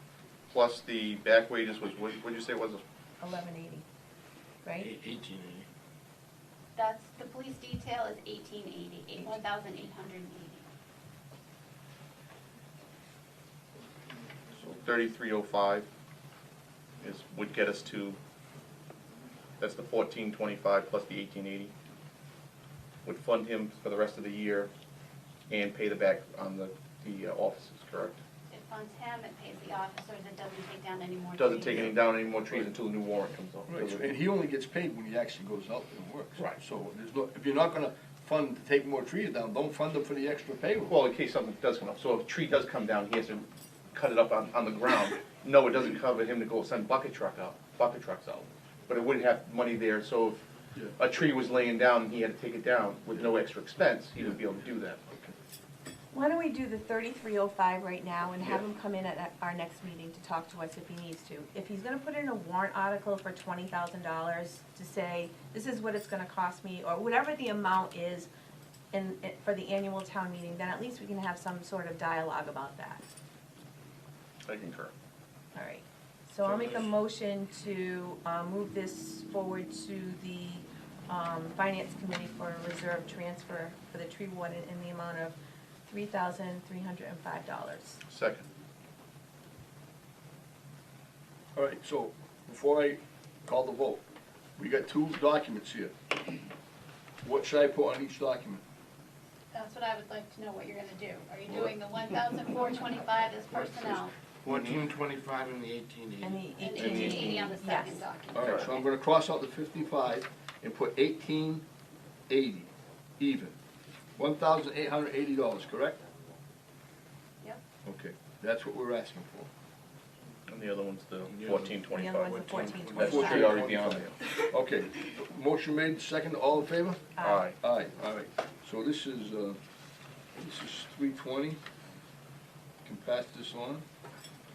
plus the back wages was, what, what'd you say it was? eleven eighty, right? Eight- Eighteen eighty. That's, the police detail is eighteen eighty, eight, one thousand eight hundred and eighty. So thirty-three oh five is, would get us to, that's the fourteen twenty-five plus the eighteen eighty. Would fund him for the rest of the year and pay the back on the, the uh, offices, correct? It funds him, it pays the officers, it doesn't take down any more. Doesn't take trees. any down any more trees until the new warrant comes out. Right, so- and he only gets paid when he actually goes out and works. Right. So there's no, if you're not gonna fund to take more trees down, don't fund them for the extra payroll. Well, in case something does come up, so if a tree does come down, he has to cut it up on, on the ground. No, it doesn't cover him to go send bucket truck out, bucket trucks out, but it would have money there, so if a tree was laying down and he had to take it down with no extra expense, he would be able to do that. Why don't we do the thirty-three oh five right now and have Yeah. him come in at our next meeting to talk to us if he needs to? If he's gonna put in a warrant article for twenty thousand dollars to say, this is what it's gonna cost me, or whatever the amount is in, in- for the annual town meeting, then at least we can have some sort of dialogue about that. I concur. All right, so I'll make a Okay. motion to uh, move this forward to the um, Finance Committee for a reserve transfer for the tree warden in the amount of three thousand three hundred and five dollars. Second. All right, so before I call the vote, we got two documents here. What should I put on each document? That's what I would like to know what you're gonna do. Are you doing the one thousand four twenty-five as personnel Fourteen twenty-five and the eighteen And eighty. the and eighteen eighteen eighty on the yes. second document? All right, so I'm gonna cross out the fifty-five and put eighteen eighty, even. One thousand eight hundred eighty dollars, correct? Yep. Okay, that's what we're asking for. And the other one's the Yeah. fourteen The other twenty-five. one's the fourteen That twenty-five. Um, should already be on there. Okay, motion made, second, all in favor? Aye. Aye, all right, so this is, uh, this is three twenty, can pass this on